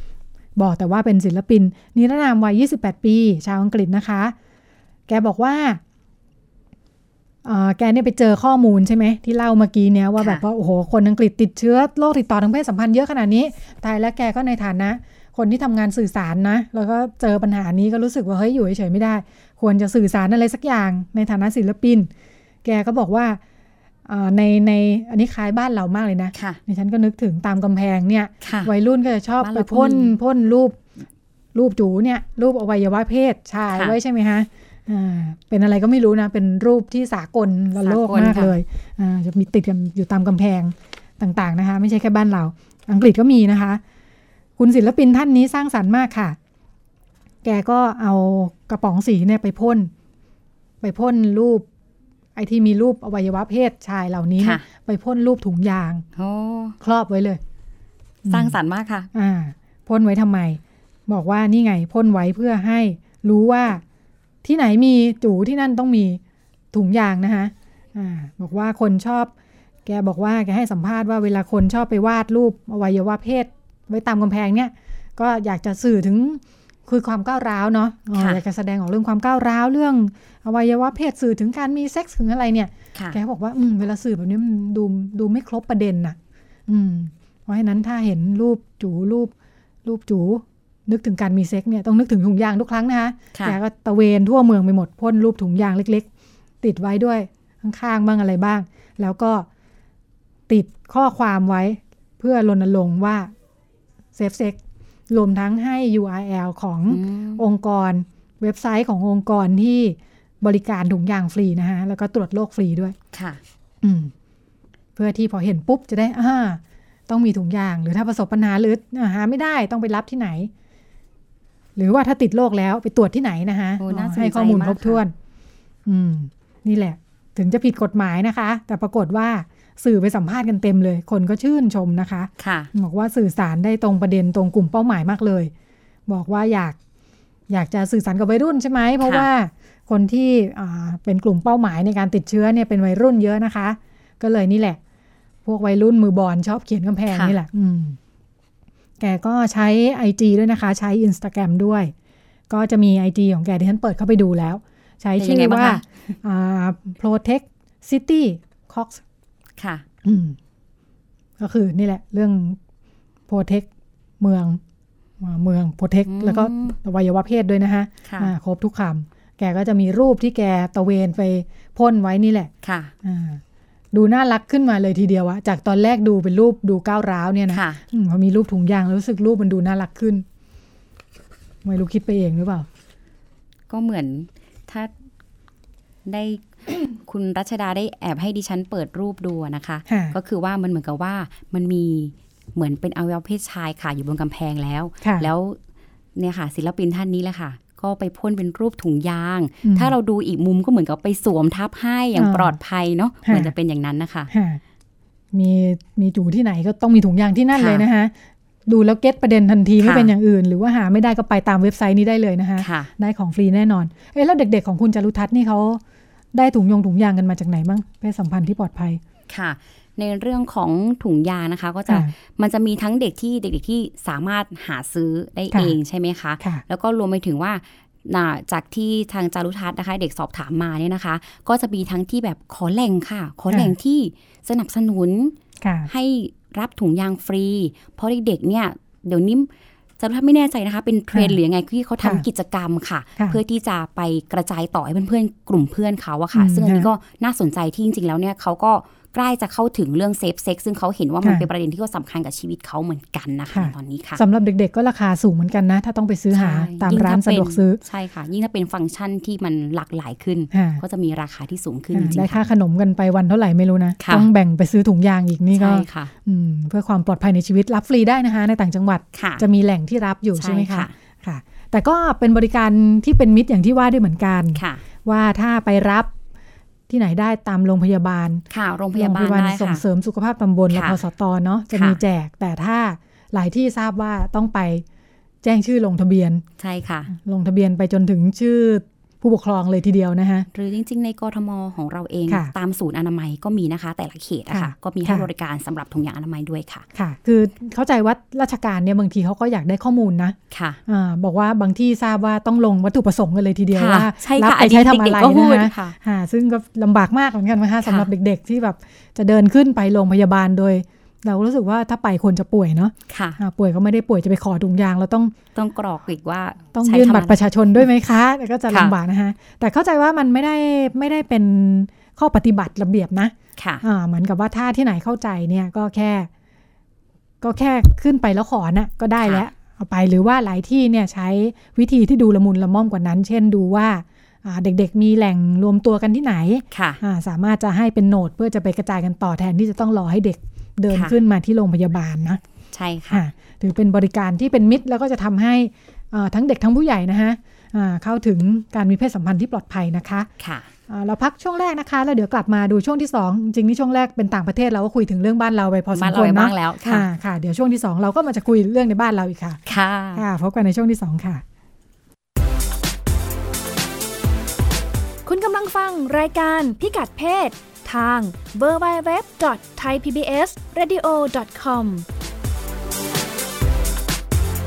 บอกแต่ว่าเป็นศิลปิน นิรนามวัย 28 ปี ชาวอังกฤษนะคะ แกบอกว่าอ่าแกเนี่ยไปเจอข้อมูลใช่ไหมที่เล่าเมื่อกี้เนี้ยว่า ค่ะ แบบว่าโอ้โหคนอังกฤษติดเชื้อโรคติดต่อทางเพศสัมพันธ์เยอะขนาดนี้ ตายแล้วแกก็ในฐานะ คนที่ทำงานสื่อสารนะ แล้วก็เจอปัญหานี้ก็รู้สึกว่าเฮ้ยอยู่เฉยๆไม่ได้ ควรจะสื่อสารอะไรสักอย่างในฐานะศิลปิน แกก็บอกว่าอ่าในในอันนี้คล้ายบ้านเรามากเลยนะ ค่ะ ดิฉันก็นึกถึงตามกำแพงเนี่ย ค่ะ วัยรุ่นก็จะชอบ บ้าน ไป เราก็ พ่น มี พ่นรูป รูปจูเนี่ย รูปอวัยวะเพศชาย ค่ะ ไว้ใช่ไหมฮะอ่าเป็นอะไรก็ไม่รู้นะ เป็นรูปที่สากลระโลก สากล มาก ค่ะ เลยอ่าจะมีติดกันอยู่ตามกำแพงต่างๆนะคะ ไม่ใช่แค่บ้านเรา อังกฤษก็มีนะคะ คุณศิลปินท่านนี้สร้างสรรค์มากค่ะ แกก็เอากระป๋องสีเนี่ยไปพ่น ไปพ่นรูป ไอที่มีรูปอวัยวะเพศชายเหล่านี้เนี่ย ค่ะ ไปพ่นรูปถุงยาง โอ้ ครอบไว้เลย สร้างสรรค์มากค่ะ อ่าพ่นไว้ทำไม บอกว่านี่ไงพ่นไว้เพื่อให้รู้ว่าที่ไหนมีจูที่นั่นต้องมีถุงยางนะคะอ่าบอกว่าคนชอบ แกบอกว่าแกให้สัมภาษณ์ว่าเวลาคนชอบไปวาดรูปอวัยวะเพศ ไว้ตามกำแพงเนี่ย ก็อยากจะสื่อถึงคือความก้าวร้าวเนาะอ๋อ ค่ะ อยากจะแสดงออกเรื่องความก้าวร้าวเรื่องอวัยวะเพศสื่อถึงการมีเซ็กส์ถึงอะไรเนี่ย ค่ะ แกบอกว่าอืมเวลาสื่อแบบนี้มันดูดูไม่ครบประเด็นน่ะ อืม เพราะฉะนั้นถ้าเห็นรูปจูรูป รูปจู นึกถึงการมีเซ็กเนี่ยต้องนึกถึงถุงยางทุกครั้งนะคะ ค่ะ แกก็ตะเวนทั่วเมืองไปหมดพ่นรูปถุงยางเล็ก ๆ ติดไว้ด้วยข้างๆบ้างอะไรบ้าง แล้วก็ติดข้อความไว้เพื่อรณรงค์ว่าเซฟเซ็กรวมทั้งให้ URL ของ อืม องค์กรเว็บไซต์ขององค์กรที่บริการถุงยางฟรีนะฮะ แล้วก็ตรวจโรคฟรีด้วย ค่ะ อืม พื่อที่พอเห็นปุ๊บจะได้อ่าต้องมีถุงยาง หรือถ้าประสบปัญหาหรืออ่าหาไม่ได้ต้องไปรับที่ไหน หรือว่าถ้าติดโรคแล้วไปตรวจที่ไหนนะคะ โอ้น่าสนใจ ให้ข้อมูล มาก ครบถ้วน อืม นี่แหละ ถึงจะผิดกฎหมายนะคะ แต่ปรากฏว่าสื่อไปสัมภาษณ์กันเต็มเลย คนก็ชื่นชมนะคะ ค่ะ บอกว่าสื่อสารได้ตรงประเด็นตรงกลุ่มเป้าหมายมากเลย บอกว่าอยากอยากจะสื่อสารกับวัยรุ่นใช่ไหม เพราะ ค่ะ ว่าคนที่อ่าเป็นกลุ่มเป้าหมายในการติดเชื้อเนี่ยเป็นวัยรุ่นเยอะนะคะ ก็เลยนี่แหละ พวกวัยรุ่นมือบอลชอบเขียนกำแพงนี่แหละ อืม แกก็ใช้ IG ด้วยนะคะ ใช้ Instagram ด้วย ก็จะมี IG ของแกที่ฉันเปิดเข้าไปดูแล้ว ใช้ชื่อว่าอ่า protect city cox ค่ะ อืมก็คือนี่แหละ เรื่องโปรเทคเมืองอ่าเมืองโปรเทค อืม แล้วก็อวัยวะเพศด้วยนะฮะ ค่ะ อ่าครบทุกคำแกก็จะมีรูปที่แกตะเวนไปพ่นไว้นี่แหละ ค่ะ อ่าดูน่ารักขึ้นมาเลยทีเดียวอะจากตอนแรกดูเป็นรูปดูก้าวร้าวเนี่ยนะ ค่ะ อืมพอมีรูปถุงยางแล้วรู้สึกรูปมันดูน่ารักขึ้น ไม่รู้คิดไปเองหรือเปล่า ก็เหมือนถ้าได้ คุณรัชดาได้แอบให้ดิฉันเปิดรูปดูอะนะคะ ค่ะ ก็คือว่ามันเหมือนกับว่ามันมีเหมือนเป็นอวัยวะเพศชายค่ะ อยู่บนกำแพงแล้ว ค่ะ แล้วเนี่ยค่ะ ศิลปินท่านนี้แหละค่ะ ก็ไปพ่นเป็นรูปถุงยาง อืม ถ้าเราดูอีกมุมก็เหมือนกับไปสวมทับให้อย่าง อ่า ปลอดภัยเนาะ ค่ะ เหมือนจะเป็นอย่างนั้นนะคะ ฮะมีมีจู่ที่ไหนก็ต้องมีถุงยางที่นั่น ค่ะ เลยนะคะ ดูแล้วเก็ตประเด็นทันทีไม่ ค่ะ เป็นอย่างอื่น หรือว่าหาไม่ได้ก็ไปตามเว็บไซต์นี้ได้เลยนะคะ ค่ะ ได้ของฟรีแน่นอน เอ๊ะแล้วเด็กๆของคุณจารุทัศน์นี่เขาได้ถุงยงถุงยางกันมาจากไหนบ้างเพศสัมพันธ์ที่ปลอดภัย ค่ะ ในเรื่องของถุงยางนะคะ ก็จะ ค่ะ มันจะมีทั้งเด็กที่เด็กๆที่สามารถหาซื้อได้ ค่ะ เองใช่ไหมคะ ค่ะ แล้วก็รวมไปถึงว่าน่ะจากที่ทางจารุทัศน์นะคะ เด็กสอบถามมาเนี่ยนะคะ ก็จะมีทั้งที่แบบขอแหล่งค่ะ ขอแหล่งที่สนับสนุน ค่ะ ให้รับถุงยางฟรี เพราะเด็กๆเนี่ยเดี๋ยวนี้จารุทัศน์ไม่แน่ใจนะคะ เป็นเทรนด์ ค่ะ หรือยังไงที่เขาทำ ค่ะ กิจกรรมค่ะ ค่ะ เพื่อที่จะไปกระจายต่อให้เพื่อนๆกลุ่มเพื่อนเขาอะค่ะ อืม ซึ่งอันนี้ ค่ะ ก็น่าสนใจที่จริงๆแล้วเนี่ยเขาก็ใกล้จะเข้าถึงเรื่องเซฟเซ็กซ์ซึ่งเขาเห็นว่ามัน ค่ะ เป็นประเด็นที่ก็สำคัญกับชีวิตเขาเหมือนกันนะคะ ค่ะ ในตอนนี้ค่ะ สำหรับเด็กๆก็ราคาสูงเหมือนกันนะ ถ้าต้องไปซื้อหา ใช่ ตาม ยิ่ง ร้าน ถ้ สะดวกซื้อ เป็นใช่ค่ะ ยิ่งถ้าเป็นฟังก์ชันที่มันหลากหลายขึ้น ค่ะ ก็จะมีราคาที่สูงขึ้นจ อ่า ริง ได้ ๆ ค่า ค่ะ ขนมกันไปวันเท่าไหร่ไม่รู้นะ ค่ะ ต้องแบ่งไปซื้อถุงยางอีกนี่ก็ ใช่ค่ะ อืมเพื่อความปลอดภัยในชีวิตรับฟรีได้นะคะ ในต่างจังหวัด ค่ะ จะมีแหล่งที่รับอยู่ใช่ไหมคะ ค่ะ ค่ะ แต่ก็เป็นบริการที่เป็นมิตรอย่างที่ว่าด้วยเหมือนกัน ค่ะ ว่าถ้าไปรับที่ไหนได้ตามโรงพยาบาล ค่ะ โรงพยาบาล โรง ได้ ส่ง ค่ะ เสริมสุขภาพตำบลและ ค่ะ พสตเนาะจะ ค่ะ มีแจก แต่ถ้าหลายที่ทราบว่าต้องไปแจ้งชื่อลงทะเบียน ใช่ค่ะ ลงทะเบียนไปจนถึงชื่อผู้ปกครองเลยทีเดียวนะคะ หรือจริง ๆ ในกรทมของเราเอง ค่ะ ตามศูนย์อนามัยก็มีนะคะ แต่ละเขตอะ ค่ะ ค่ะ ก็มีให้ ค่ะ บริการสำหรับถุงยางอนามัยด้วยค่ะ ค่ะ คือเข้าใจว่าราชการเนี่ยบางทีเขาก็อยากได้ข้อมูลนะ ค่ะ อ่าบอกว่าบางที่ทราบว่าต้องลงวัตถุประสงค์กันเลยทีเดียว ค่ะ ว่า ใช่รัค่ะบ อั ไป นนี้ ใช้ทำอะไร เด็กๆก็พูด นะ ค่ะ อ่าซึ่งก็ลำบากมากเหมือนกันนะคะ ค่ะ สำหรับเด็กๆที่แบบจะเดินขึ้นไปโรงพยาบาลโดย เรารู้สึกว่าถ้าไปคนจะป่วยเนาะ ค่ะ อ่าป่วยก็ไม่ได้ป่วยจะไปขอถุงยางเราต้อง ต้องกรอกอีกว่า ต้อง ใช้ ยื่น คำ บัตร อะปไรระชาชนด้วยไหมคะแล้วก็จะ ค่ะ ลำบากนะคะแต่เข้าใจว่ามันไม่ได้ไม่ได้เป็นข้อปฏิบัติระเบียบนะ ค่ะ อ่าเหมือนกับว่าถ้าที่ไหนเข้าใจเนี่ยก็แค่ ก็แค่ขึ้นไปแล้วขอน่ะก็ได้แล้วเอาไปหรือว่าหลายที่เนี่ยใช้วิธีที่ดูละมุนละม่อมกว่านั้น เช่นดูว่าอ่าเด็กๆมีแหล่งรวมตัวกันที่ไหน ค่ะ อ่าสามารถจะให้เป็นโหนดเพื่อจะไปกระจายกันต่อแทนที่จะต้องรอให้เด็กเดิน ค่ะ ขึ้นมาที่โรงพยาบาลนะ ใช่ค่ะ ค่ะถือเป็นบริการที่เป็นมิตรแล้วก็จะทำให้เอ่อทั้งเด็กทั้งผู้ใหญ่นะฮะอ่าเข้าถึงการมีเพศสัมพันธ์ที่ปลอดภัยนะคะ ค่ะ อ่าเราพักช่วงแรกนะคะ แล้วเดี๋ยวกลับมาดูช่วงที่ 2 จริงๆนี่ช่วงแรกเป็นต่างประเทศเราก็คุยถึงเรื่องบ้านเราไปพอส มาม น คว เรา ร ไป เนาะ บ้างแล้ว อ่า ค่ะ ค่ะ เดี๋ยวช่วงที่ 2 เราก็มาจะคุยเรื่องในบ้านเราอีกค่ะ ค่ะ ค่ะพบกันในช่วงที่ 2 ค่ะ คุณกำลังฟังรายการพิกัดเพศ ทาง www.thaipbsradio.com